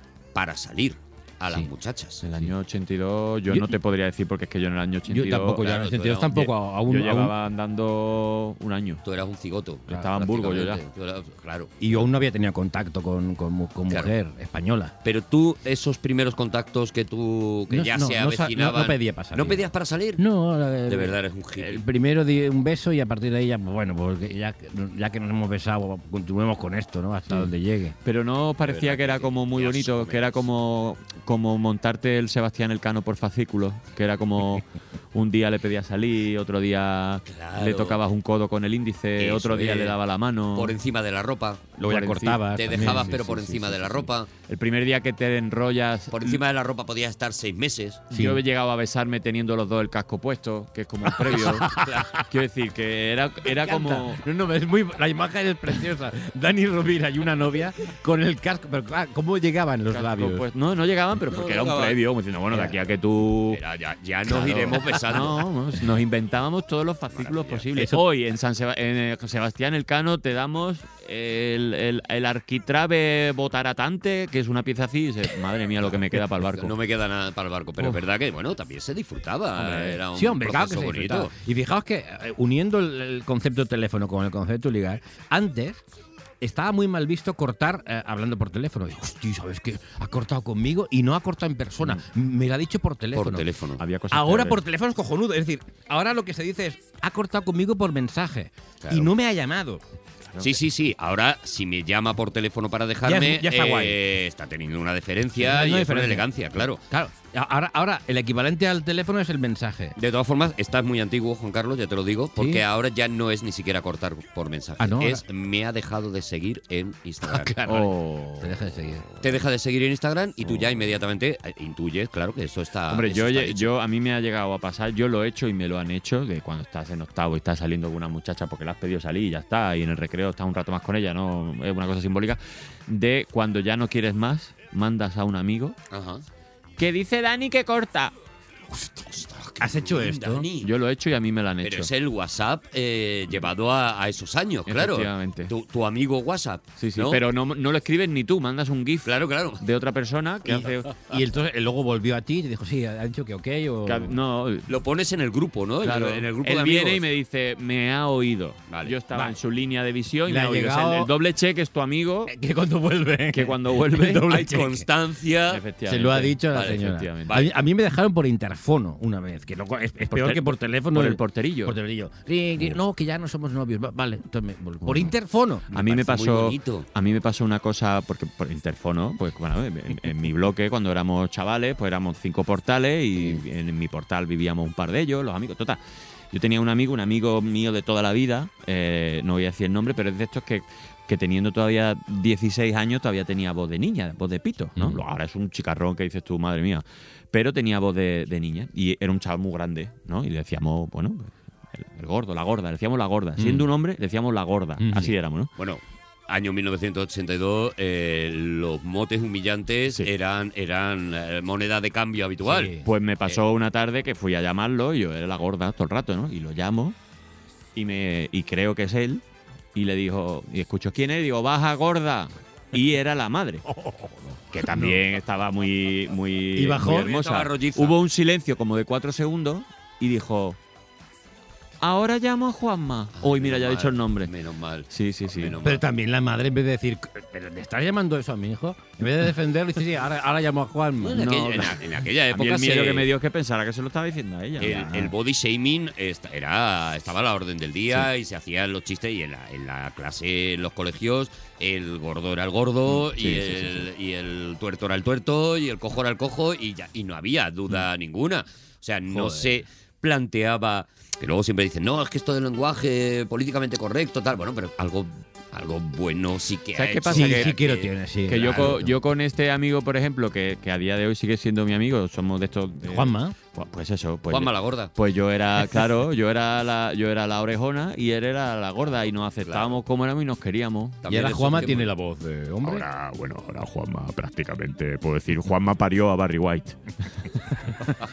para salir a las Sí. muchachas. En el año 82 yo, Yo- no te podría decir porque es que yo en el año 82 Yo tampoco, ya claro, en el tú sentido, eras un- tampoco eh, yo aún, aún- llevaba andando un año. Tú eras un cigoto. Yo estaba en Burgos, yo ya. prácticamente. Yo era- Claro. y yo aún no había tenido contacto con, con mu- con Claro. mujer española. Pero tú, esos primeros contactos que tú, que No, ya no, se no sa- no- avecinaban. no pedía para salir. ¿No pedías para salir? No, De verdad eres un hippie. El primero di un beso y a partir de ahí ya, pues bueno, porque ya, ya que nos hemos besado, continuemos con esto, ¿no? Hasta donde llegue. Pero no os parecía verdad que era que como muy Dios bonito, me que era das. como, como montarte el Sebastián Elcano por fascículos, que era como un día le pedía salir, otro día Claro. le tocabas un codo con el índice, Eso otro día es. le daba la mano. Por encima de la ropa. Luego Te ya la cortaba. cortabas Te Ah, también, dejabas, sí, pero sí, por sí, encima sí, de la sí. ropa. El primer día que te enrollas. Por encima de la ropa podías estar seis meses. Yo he llegado a besarme teniendo los dos el casco puesto, que es como un previo. Quiero decir que era, era como. No, no, es muy, la imagen es preciosa. Dani Rovira y una novia con el casco. Pero claro, ¿cómo llegaban los casco labios? puesto. No, no llegaban, pero No porque era un llegaban. previo. Como diciendo, bueno, de aquí a que tú. Mira, ya, ya nos Claro. iremos besando. Ah, No, nos- nos inventábamos todos los fascículos posibles. Eso- Hoy en San Seba- en, eh, Sebastián Elcano te damos el, el, el arquitrabe botaratante, que es una pieza así. y dices, madre mía, lo que me queda para el barco. No me queda nada para el barco, pero Uf. es verdad que, bueno, también se disfrutaba. era un sí, hombre, claro que proceso se bonito. disfrutaba. Y fijaos que eh, uniendo el, el concepto teléfono con el concepto ligar, antes estaba muy mal visto cortar eh, hablando por teléfono. Y, Hostia, ¿sabes qué? Ha cortado conmigo y no ha cortado en persona. Me lo ha dicho por teléfono. Ah, Por teléfono. Había Mm. cosas Ahora peores. por teléfono es cojonudo. Es decir, ahora lo que se dice es, ha cortado conmigo por mensaje Claro. y no me ha llamado. Sí, sí, sí. Ahora, si me llama por teléfono para dejarme, ya está eh, guay. está teniendo una deferencia Está y teniendo es una deferencia. elegancia, claro. Claro, a- ahora, ahora el equivalente al teléfono es el mensaje. De todas formas, estás muy antiguo, Juan Carlos, ya te lo digo, porque ahora ya no es ni siquiera cortar por mensaje. Ah, no, Ah, es me ha dejado de seguir en Instagram. Oh. Te deja de seguir. Te deja de seguir en Instagram y tú ya inmediatamente eh, intuyes, claro, que eso está. Hombre, eso yo, está ye- hecho. yo a mí me ha llegado a pasar, yo lo he hecho y me lo han hecho, de cuando estás en octavo y estás saliendo con una muchacha porque la has pedido salir y ya está, y en el recreo estás un rato más con ella, no es una cosa simbólica, de cuando ya no quieres más, mandas a un amigo Ajá. que dice Dani que corta. ¿Has hecho esto? Dani. Yo lo he hecho y a mí me lo han Pero hecho. es el WhatsApp eh, llevado a, a esos años, claro. Efectivamente. Tu, tu amigo WhatsApp. sí, sí, ¿no? pero no, no lo escribes ni tú, mandas un GIF Claro, claro. de otra persona que hace... Y Ah. entonces él luego volvió a ti y te dijo, sí, ha dicho que ok o... que ha- no, Lo pones en el grupo, ¿no? En el- claro, en, el, grupo él de amigos. viene y me dice, me ha oído. Vale. Yo estaba Vale. en su línea de visión y Le me ha ha oído. O sea, llegado- el doble check es tu amigo. Que cuando vuelve. que cuando vuelve El doble Hay hay con- constancia. Efectivamente. Se lo ha dicho la Vale, señora. efectivamente. A mí, a mí me dejaron por interfono una vez, que no- es, es peor tel- que por teléfono. por el porterillo. porterillo. Ring, ring, No, que ya no somos novios. Va- Vale, entonces me Ah, vuelvo. por interfono. A mí me parece muy pasó, bonito. a mí me pasó una cosa porque por interfono, pues bueno, en, en mi bloque cuando éramos chavales, pues éramos cinco portales y en, mi portal vivíamos un par de ellos, los amigos, total. Yo tenía un amigo, un amigo mío de toda la vida, eh, no voy a decir el nombre, pero es de estos que, que teniendo todavía 16 años todavía tenía voz de niña, voz de pito, ¿no? Mm. Ahora es un chicarrón que dices tú, madre mía, pero tenía voz de, de niña y era un chaval muy grande, ¿no? Y le decíamos, bueno, el, el gordo, la gorda, le decíamos la gorda. Siendo un hombre, le decíamos la gorda, Mm. así éramos, ¿no? Bueno, año 1982, eh, los motes humillantes Sí. eran, eran eh, moneda de cambio habitual. Sí. Pues me Eh. pasó una tarde que fui a llamarlo y yo era la gorda todo el rato, ¿no? Y lo llamo y me y creo que es él y le dijo y escucho quién es, y digo, "Baja gorda." Y era la madre, que también estaba muy muy, Oh, Y bajó. muy Estaba hermosa. rolliza. Hubo un silencio como de cuatro segundos y dijo, "Ahora llamo a Juanma." Uy, mira, ya Ah, Menos he dicho el mal, nombre. Menos mal. Sí, sí, sí. Menos Pero mal. también la madre, en vez de decir, ¿pero le estás llamando eso a mi hijo? En vez de defenderlo, dice, sí, ahora, ahora llamo a Juan. Bueno, en, no, aquella, en a- en aquella A mí época el miedo se- que me dio es que pensara que se lo estaba diciendo a ella. eh, Ah. El, el body shaming esta- era, estaba a la orden del día y se hacían los chistes y en la, en la clase, en los colegios, el gordo era el gordo Mm, Sí, y, sí, el, y el tuerto era el tuerto y el cojo era el cojo y, ya, y no había duda Mm. ninguna. O sea, no se planteaba, que luego siempre dicen, no, es que esto del lenguaje políticamente correcto, tal, bueno, pero algo, algo bueno sí que... ¿Sabes ha qué hecho pasa? Eh, Sí, que- sí que lo tiene, sí. Que yo, Claro. co- yo con este amigo, por ejemplo, que, que a día de hoy sigue siendo mi amigo, somos de estos. de- Eh, Juanma. Pues, pues eso, pues. Juanma la gorda. Pues yo era, claro, yo era la, yo era la orejona y él era la gorda y nos aceptábamos como éramos y nos queríamos. Y También ahora eso Juanma que- tiene la voz de hombre. Ahora, bueno, ahora Juanma prácticamente puedo decir, Juanma parió a Barry White.